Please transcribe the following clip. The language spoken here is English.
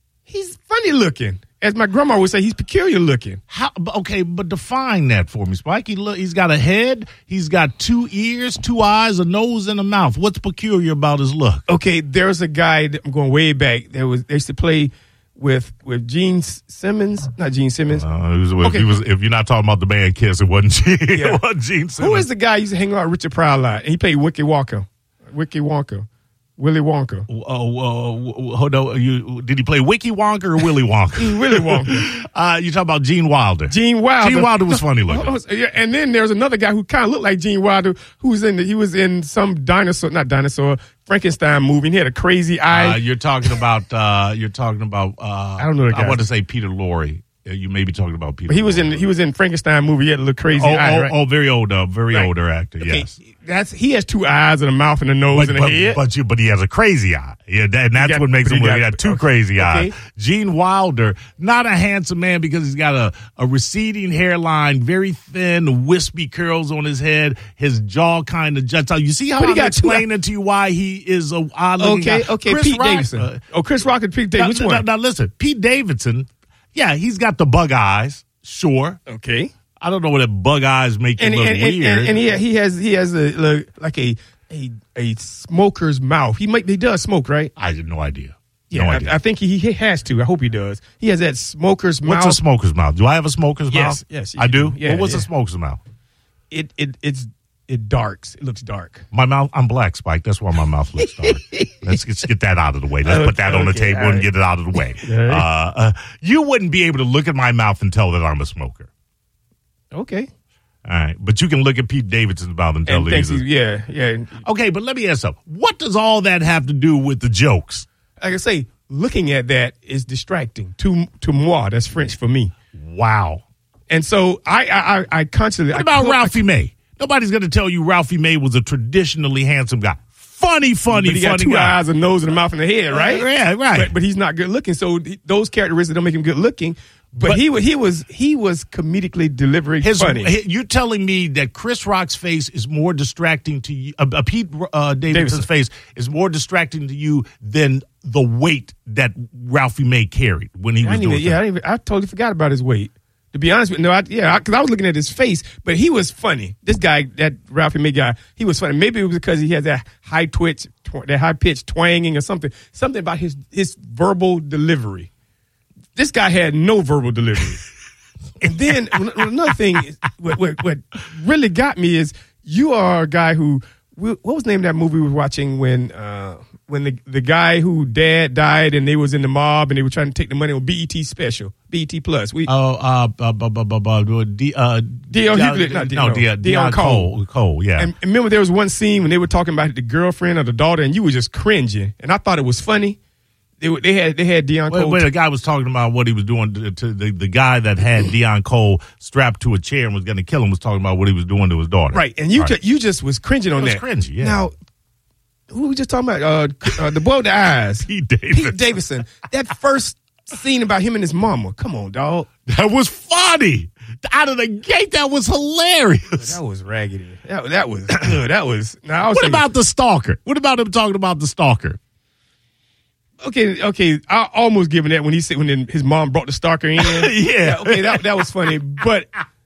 he's funny looking. As my grandma would say, he's peculiar looking. How, but- okay, but define that for me, Spike. He look, he's got a head, he's got two ears, two eyes, a nose, and a mouth. What's peculiar about his look? Okay, there's a guy. That, I'm going way back. There was they used to play with with Gene Simmons, not Gene Simmons. Uh, it was, if, Okay. he was, if you're not talking about the band Kiss, it wasn't Gene. Yeah. it wasn't Gene Who Simmons. is the guy who used to hang out with Richard Pryor a lot? And he played Wicky Walker. Wicky Walker. Willy Wonka. Oh, oh, oh, hold on. You, did he play Wiki Wonka or Willy Wonka? Willy Wonka. uh, you talking about Gene Wilder? Gene Wilder. Gene Wilder was funny looking. Hold on. Yeah, And then there's another guy who kind of looked like Gene Wilder, who's in the, he was in some dinosaur, not dinosaur, Frankenstein movie. And he had a crazy Uh, eye. you're talking about uh, you're talking about uh, I don't know the I guy. want to say Peter Lorre. Uh, You may be talking about Peter. but he was in Lorre. he was in Frankenstein movie. He had a little crazy oh, eye. oh, right? oh, very old, uh, very Right. older actor. Okay, Yes, that's he has two eyes and a mouth and a nose but and a but, head. but you but he has a crazy eye. Yeah, that, and that's got- what makes but him. he Got, he got- got two okay, crazy okay. eyes. Gene Wilder, not a handsome man because he's got a a receding hairline, very thin, wispy curls on his head. His jaw kind of juts out. You see how But he I'm got two explaining to you why he is a odd looking okay, guy? okay, Chris Pete Rock- Davidson. uh, oh, Chris Rock and Pete Now, Davidson. Which now- one? now listen, Pete Davidson, yeah, he's got the bug eyes, sure. okay. I don't know what that bug eyes make you and, look and, and, weird. and, and he, he has he has a like, like a, a a smoker's mouth. He might he does smoke, right? I had no idea. Yeah, no idea. I, I think he, he has to. I hope he does. He has that smoker's What's mouth. a smoker's mouth? Do I have a smoker's Yes, mouth? yes, you I do. do. Yeah, well, what's a yeah. smoker's mouth? it it it's it darks. It looks dark. My mouth. I'm black, Spike. That's why my mouth looks dark. Let's, let's get that out of the way. Let's put that on the Okay, table all and right. get it out of the way. All right. Uh, uh, you wouldn't be able to look at my mouth and tell that I'm a smoker. Okay. All right, but you can look at Pete Davidson's mouth and tell And that thanks. he's. He's, A, yeah, yeah. okay, but let me ask something. What does all that have to do with the jokes? Like I say, looking at that is distracting to to moi. That's French for me. Wow. And so I I I, I constantly What about I, Ralphie May? Nobody's going to tell you Ralphie May was a traditionally handsome guy. Funny, funny, But he funny got two guy. Uh, eyes, a nose, and a mouth, and a head, right? Yeah, right. But, but he's not good looking, so th- those characteristics don't make him good looking. But, he was he was he was comedically delivering His, funny. hi- you're telling me that Chris Rock's face is more distracting to you, uh, uh, Pete uh, Davidson's Davidson. face is more distracting to you than the weight that Ralphie May carried when he I was didn't doing even, it. yeah, I, didn't even, I totally forgot about his weight. To be honest with you, no, I, yeah, because I, was looking at his face, but he was funny. This guy, that Ralphie May guy, he was funny. Maybe it was because he had that high twitch, tw- that high pitch twanging or something, something about his his verbal delivery. This guy had no verbal delivery. and then an- another thing, is, what, what, what really got me is you are a guy who what was the name of that movie we were watching when uh, when the the guy who dad died and they was in the mob and they were trying to take the money on BET special BET plus we Oh, uh, bu- bu- bu- bu- bu- D- uh, Dion Hewlett, not no, Dion. Dion, Dion Cole. Cole, Cole, yeah. and remember there was one scene when they were talking about the girlfriend or the daughter and you were just cringing and I thought it was funny they were- they had they had Dion Wait, Cole wait, the guy was talking about what he was doing to, to the, the guy that had Dion Cole strapped to a chair and was going to kill him was talking about what he was doing to his daughter. Right, and you ju- you just was cringing on was that. cringy, yeah. Now, who were we just talking about? Uh, uh, the boy with the eyes, Pete Davidson. Pete Davidson. That first scene about him and his mama. Come on, dog. That was funny. Out of the gate, that was hilarious. That was raggedy. That, that was ugh, that was. Now, I was What thinking- about the stalker? What about him talking about the stalker? okay? Okay, I almost given that when he said when then his mom brought the stalker in. okay, that that was funny, but